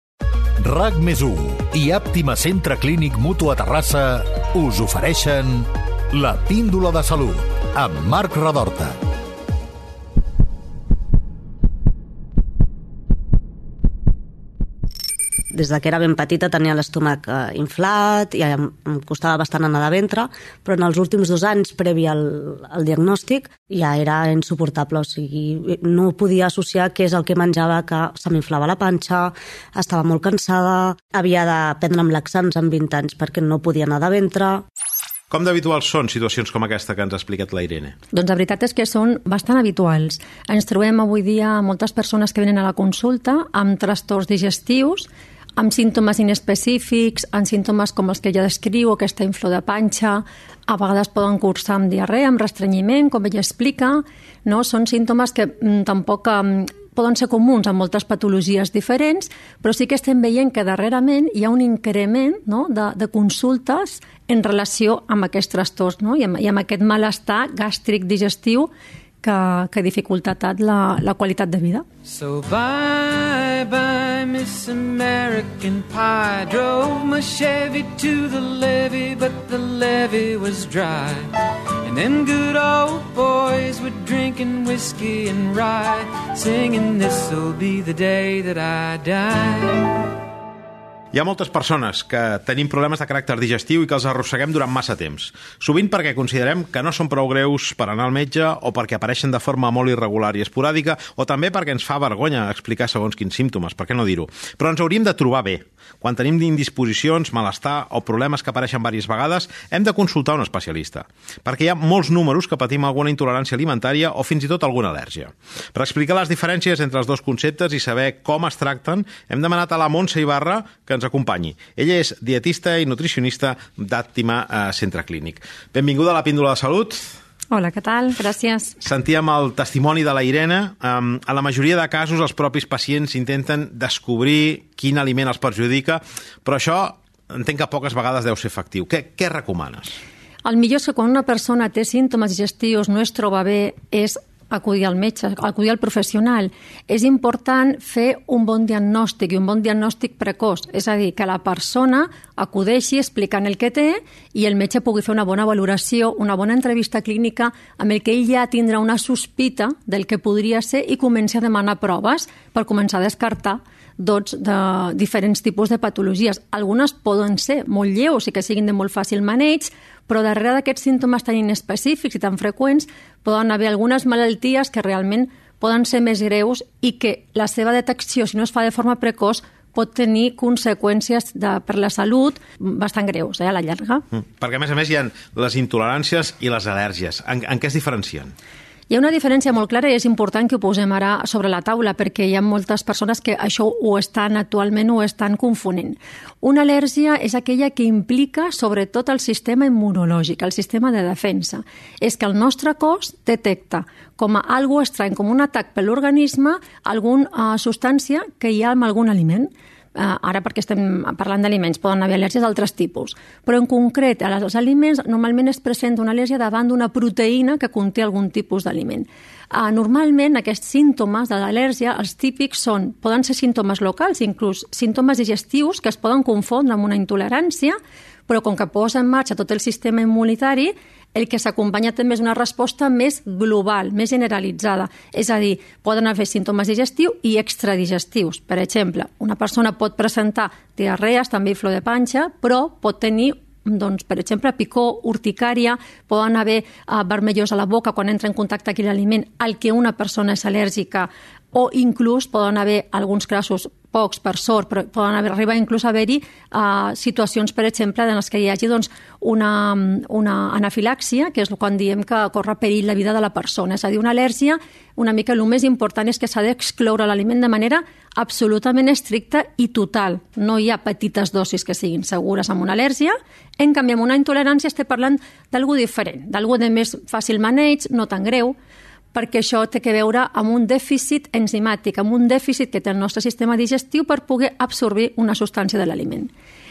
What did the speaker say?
RAC més 1 i Àptima Centre Clínic Mutu a Terrassa us ofereixen la píndola de salut amb Marc Radorta. Des de que era ben petita tenia l'estómac eh, inflat i em, em costava bastant anar de ventre, però en els últims dos anys, previ al, al diagnòstic, ja era insuportable, o sigui, no podia associar què és el que menjava, que se m'inflava la panxa, estava molt cansada, havia de prendre'm laxants amb 20 anys perquè no podia anar de ventre. Com d'habituals són situacions com aquesta que ens ha explicat la Irene? Doncs la veritat és que són bastant habituals. Ens trobem avui dia moltes persones que venen a la consulta amb trastorns digestius, amb símptomes inespecífics, amb símptomes com els que ja descriu, aquesta inflor de panxa, a vegades poden cursar amb diarrea, amb restrenyiment, com ella explica, no? són símptomes que mm, tampoc mm, poden ser comuns en moltes patologies diferents, però sí que estem veient que darrerament hi ha un increment no? de, de consultes en relació amb aquests trastorns no? I, amb, i amb aquest malestar gàstric digestiu que, que dificulta tant la, la qualitat de vida. So bye bye Miss American Pie. Drove my Chevy to the levee But the levee was dry. And then good old boys were drinking whiskey and rye Singing this'll be the day that I die Hi ha moltes persones que tenim problemes de caràcter digestiu i que els arrosseguem durant massa temps. Sovint perquè considerem que no són prou greus per anar al metge o perquè apareixen de forma molt irregular i esporàdica o també perquè ens fa vergonya explicar segons quins símptomes, per què no dir-ho. Però ens hauríem de trobar bé. Quan tenim indisposicions, malestar o problemes que apareixen diverses vegades, hem de consultar un especialista. Perquè hi ha molts números que patim alguna intolerància alimentària o fins i tot alguna al·lèrgia. Per explicar les diferències entre els dos conceptes i saber com es tracten, hem demanat a la Montse Ibarra que ens acompanyi. Ella és dietista i nutricionista d'Àptima eh, Centre Clínic. Benvinguda a la Píndola de Salut. Hola, què tal? Gràcies. Sentíem el testimoni de la Irene. Um, a la majoria de casos, els propis pacients intenten descobrir quin aliment els perjudica, però això entenc que poques vegades deu ser efectiu. Què, què recomanes? El millor és que quan una persona té símptomes digestius, no es troba bé, és acudir al metge, acudir al professional. És important fer un bon diagnòstic i un bon diagnòstic precoç, és a dir, que la persona acudeixi explicant el que té i el metge pugui fer una bona valoració, una bona entrevista clínica amb el que ell ja tindrà una sospita del que podria ser i comenci a demanar proves per començar a descartar doncs, de diferents tipus de patologies. Algunes poden ser molt lleus i que siguin de molt fàcil maneig, però darrere d'aquests símptomes tan inespecífics i tan freqüents poden haver algunes malalties que realment poden ser més greus i que la seva detecció, si no es fa de forma precoç, pot tenir conseqüències de, per la salut bastant greus eh, a la llarga. Mm. Perquè, a més a més, hi ha les intoleràncies i les al·lèrgies. En, en què es diferencien? Hi ha una diferència molt clara i és important que ho posem ara sobre la taula perquè hi ha moltes persones que això ho estan actualment o estan confonent. Una al·lèrgia és aquella que implica sobretot el sistema immunològic, el sistema de defensa. És que el nostre cos detecta com a algo estrany, com un atac per l'organisme, alguna uh, substància que hi ha en algun aliment eh, ara perquè estem parlant d'aliments, poden haver al·lèrgies d'altres tipus, però en concret als aliments normalment es presenta una al·lèrgia davant d'una proteïna que conté algun tipus d'aliment. Uh, normalment aquests símptomes de l'al·lèrgia, els típics són, poden ser símptomes locals, inclús símptomes digestius que es poden confondre amb una intolerància, però com que posa en marxa tot el sistema immunitari, el que s'acompanya també és una resposta més global, més generalitzada. És a dir, poden haver símptomes digestius i extradigestius. Per exemple, una persona pot presentar diarrees, també flor de panxa, però pot tenir doncs, per exemple, picor, urticària, poden haver eh, vermellós a la boca quan entra en contacte aquell aliment al que una persona és al·lèrgica o inclús poden haver alguns casos pocs per sort, però poden arribar inclús a haver-hi uh, situacions, per exemple, en les que hi hagi doncs, una, una anafilàxia, que és quan diem que corre perill la vida de la persona. És a dir, una al·lèrgia, una mica el més important és que s'ha d'excloure l'aliment de manera absolutament estricta i total. No hi ha petites dosis que siguin segures amb una al·lèrgia. En canvi, amb una intolerància estem parlant d'algú diferent, d'algú de més fàcil maneig, no tan greu, perquè això té que veure amb un dèficit enzimàtic, amb un dèficit que té el nostre sistema digestiu per poder absorbir una substància de l'aliment.